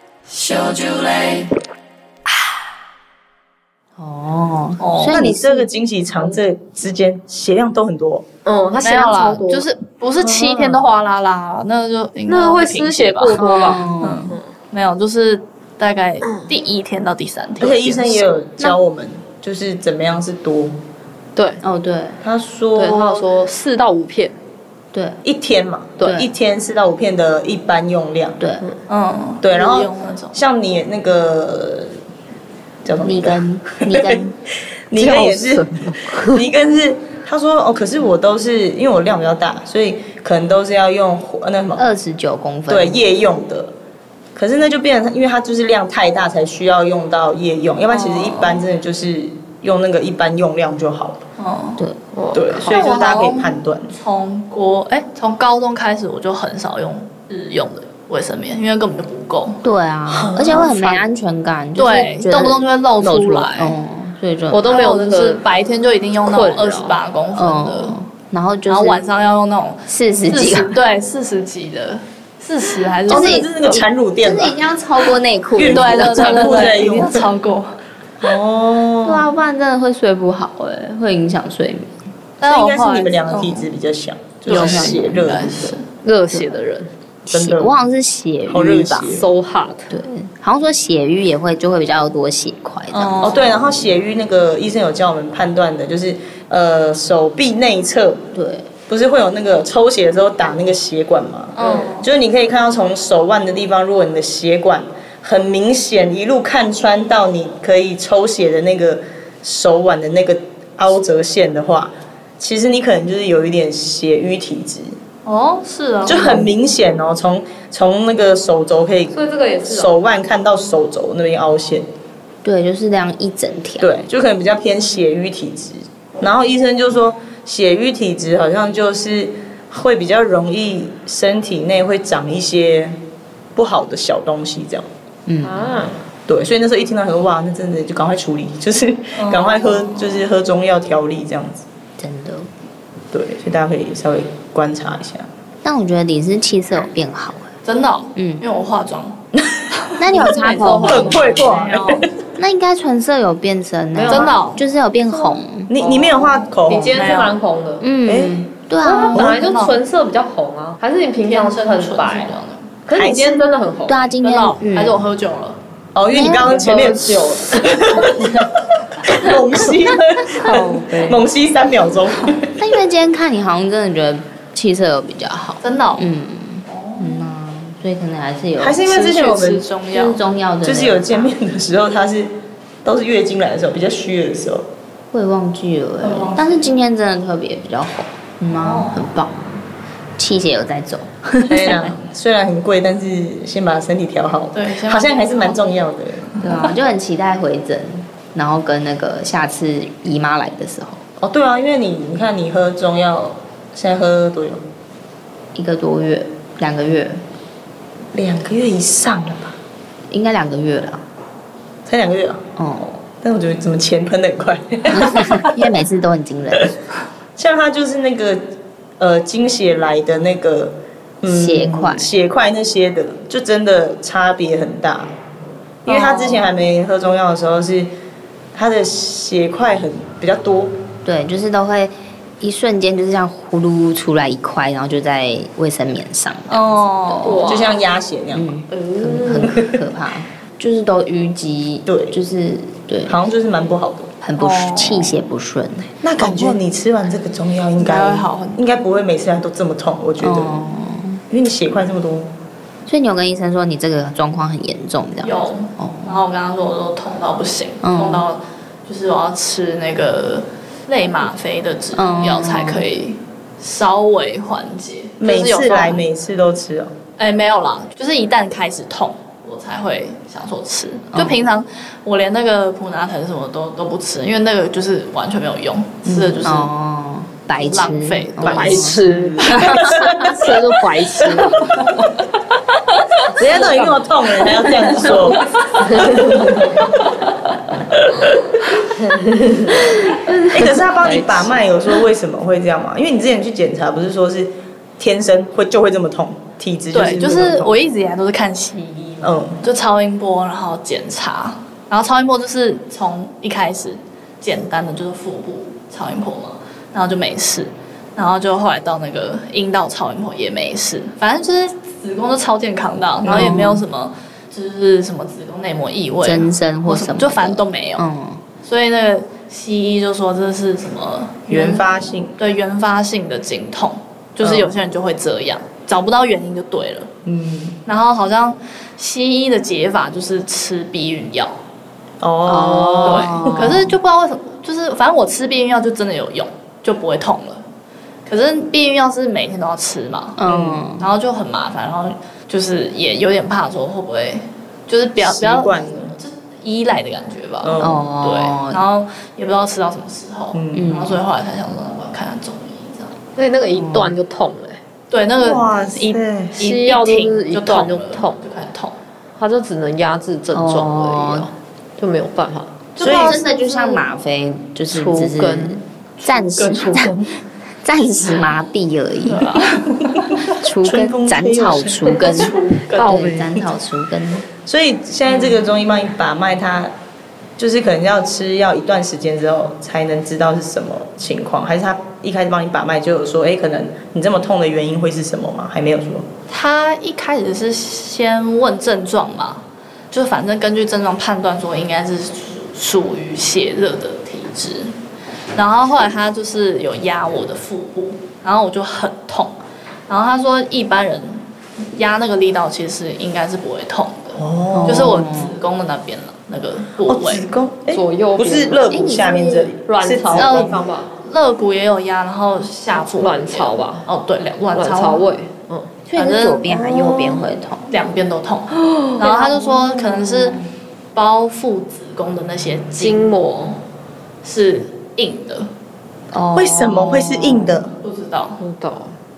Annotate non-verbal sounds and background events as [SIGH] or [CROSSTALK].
小酒类。哦，哦所以那你是这个惊喜肠这之间血量都很多，嗯，他没血有量啦超，多，就是不是七天都哗啦啦，那就应该那会贫失血吧？过多吧？嗯，没有，就是大概哎第一天到第三天，而且医生也有教我们，就是怎么样是多。对哦，对他说，对，他有说四到五片，对一天嘛，对一天四到五片的一般用量。对，嗯，对，然后日用那种像你那个叫什么？你跟你 [LAUGHS] 跟你跟也叫是， [LAUGHS] 你跟是他说哦，可是我都是因为我量比较大，所以可能都是要用火呃那什呃么二十九公分，对夜用的。可是那就变成，因为它就是量太大才需要用到夜用，要不然其实一般真的就是用那个一般用量就好了。哦。对对，所以就是大家可以判断。从国哎，从高中开始我就很少用日用的卫生棉，因为根本就不够，对啊，而且会很没安全感，就是对觉，得动不动就会露露出来。哦，所以就我都没有，就是白天就一定用那种困扰二十八公分的，嗯，然后就然后晚是上要用那种四十四几十个，对四十几的，四十还是就是这哦啊是那个产乳 [LAUGHS] 就垫是吧一？定要超过内裤，孕对妇对对的对产妇在对，一定用要。超过。对哦，啊，不然真的会睡不好哎，会影响睡眠，但应我该后是来你们两个体哦质比较像，就有是血热应的该。是热血的人真血的我好像是血好哦热瘀血吧，哦，so hot。对，好像说血瘀也会就会比较多血块这样，哦，哦，对，然后血瘀那个医生有教我们判断的，就是呃手臂内侧嗯对，不是会有那个抽血的时候打那个血管吗？嗯就是你可以看到从手腕的地方，如果你的血管很明显一路看穿到你可以抽血的那个手腕的那个凹折线的话，其实你可能就是有一点血瘀体质，哦，是啊，就很明显哦，从从那个手肘可以所以这个也啊是哦，手腕看到手肘那边凹陷。对，就是这样一整条，对，就可能比较偏血瘀体质。然后医生就说，血瘀体质好像就是会比较容易身体内会长一些不好的小东西，这样。嗯啊，对，所以那时候一听到他说哇，那真的就赶快处理，就是嗯赶快喝，就是喝中药调理这样子。真的。对，所以大家可以稍微观察一下。但我觉得你是气色有变好哎，真的哦，嗯因为我化妆，那你有擦口我红每次都化哦很妆吗？会化没有那应该唇色有变深呢、没有啊真的哦就是有变红。你你没有画口哦红哦你？今天是蛮红的，嗯，哎对它啊，本来就哦唇色比较红啊，还是你平常天是生很纯白白，的，可是你今天真的很红对，啊，今真天的哦，嗯还是我喝酒了，哦，因为你刚刚前面喝酒了 [LAUGHS] 猛 [LAUGHS] 吸了靠背猛吸三秒钟。但因为今天看你好像真的觉得气色有比较好，真的哦，嗯嗯啊，所以可能还是有，还是因为之前我持们续吃中就药是，中药的， [LAUGHS] 就是有见面的时候，他是都是月经来的时候，比较虚的时候。会忘记了、会忘哦欸记，但是今天真的特别比较红，嗯啊，很棒，气血有 [LAUGHS] 在走，对啊呀，虽然很贵，但是先把身体调好，对先把好像还是蛮重要的。对啊，就很期待回诊，然后跟那个下次姨妈来的时候哦，对啊，因为你你看你喝中药，现在喝多久？一个多月、两个月，两个月以上了吧？应该两个月了，才两个月啊！哦、但我觉得怎么钱喷的很快， [LAUGHS] 因为每次都很惊人，像他就是那个呃经血来的那个、嗯血块血块那些的，就真的差别很大。因为他之前还没喝中药的时候是，他的血块很比较多，对，就是都会一瞬间就是这样呼噜出来一块，然后就在卫生棉上，嗯哦，哇就像鸭血那样，嗯，嗯，很很可怕，就是都淤积，对就是对，好像就是蛮不好的。很不顺哦气血不顺，那感觉你吃完这个中药应应该该会好很多应该不会每次来都这么痛，我觉得，哦。因为你血块这么多，所以你有跟医生说你这个状况很严重，这样有哦，然后我跟他说我都痛到不行，嗯痛到就是我要吃那个类吗啡的止痛药嗯才可以稍微缓解，每就是有次时候来每次都吃哦。 [LAUGHS] 哎，没有啦，就是一旦开始痛，我才会想说吃。就平常我连那个普拿疼什么都都不吃，因为那个就是完全没有用，吃的就是哦，白痴，浪费哦白 [LAUGHS] 痴，这就白痴，人家都已经那么痛了，你还要这样子说？哎、可是他帮你把脉，有说为什么会这样吗？因为你之前去检查，不是说是天生会就会这么痛，体质就是对，就这么是痛我一直以来都是看西医，嗯就超音波，然后检查，然后超音波就是从一开始简单的就是腹部超音波嘛，然后就没事，然后就后来到那个阴道超音波也没事，反正就是子宫都超健康的啊，嗯然后也没有什么就是什么子宫内膜异位啊增生或或什么的，就反正都没有，嗯，所以那个西医就说这是什么原发性，对原发性的经痛，就是嗯有些人就会这样，找不到原因就对了。嗯然后好像西医的解法就是吃避孕药，哦，对，可是就不知道为什么，就是反正我吃避孕药就真的有用，就不会痛了。可是避孕药是每天都要吃嘛，嗯，然后就很麻烦，然后就是也有点怕说会不会就是比较比习较惯了，依赖的感觉吧，嗯对，然哦，后也不知道吃到什么时候，嗯然后所以后来才想说我要看看中医这样。所以那个一断就痛了对，欸、那哇个塞一西药都是停一就痛断就了痛就开始痛。他就只能压制症状而已、哦啊，就没有办法所以真的就像吗啡，就是除只是根。暂时暂暂时麻痹而已，啊除春风吹根斩又草生除根，报对，名斩草除根，所以现在这个中医帮你把脉，它就是可能要吃药一段时间之后才能知道是什么情况，还是他一开始帮你把脉就有说，哎、可能你这么痛的原因会是什么吗？还没有说，他一开始是先问症状嘛，就反正根据症状判断说应该是属属于血热的体质，然后后来他就是有压我的腹部，然后我就很痛，然后他说一般人压那个力道其实应该是不会痛的，哦就是我子宫的那边了那个部哦，位，子宫、哎左右不边是肋骨下面这里，卵是子巢道的宫地。方吧，肋骨也有压，然后下腹卵巢吧，哦对，两卵卵巢巢位，嗯，所以反正是左边还右边会痛，两边都痛，然后他就说可能是包覆子宫的那些筋筋膜是硬的，哦为什么会是硬的？不知道。不知道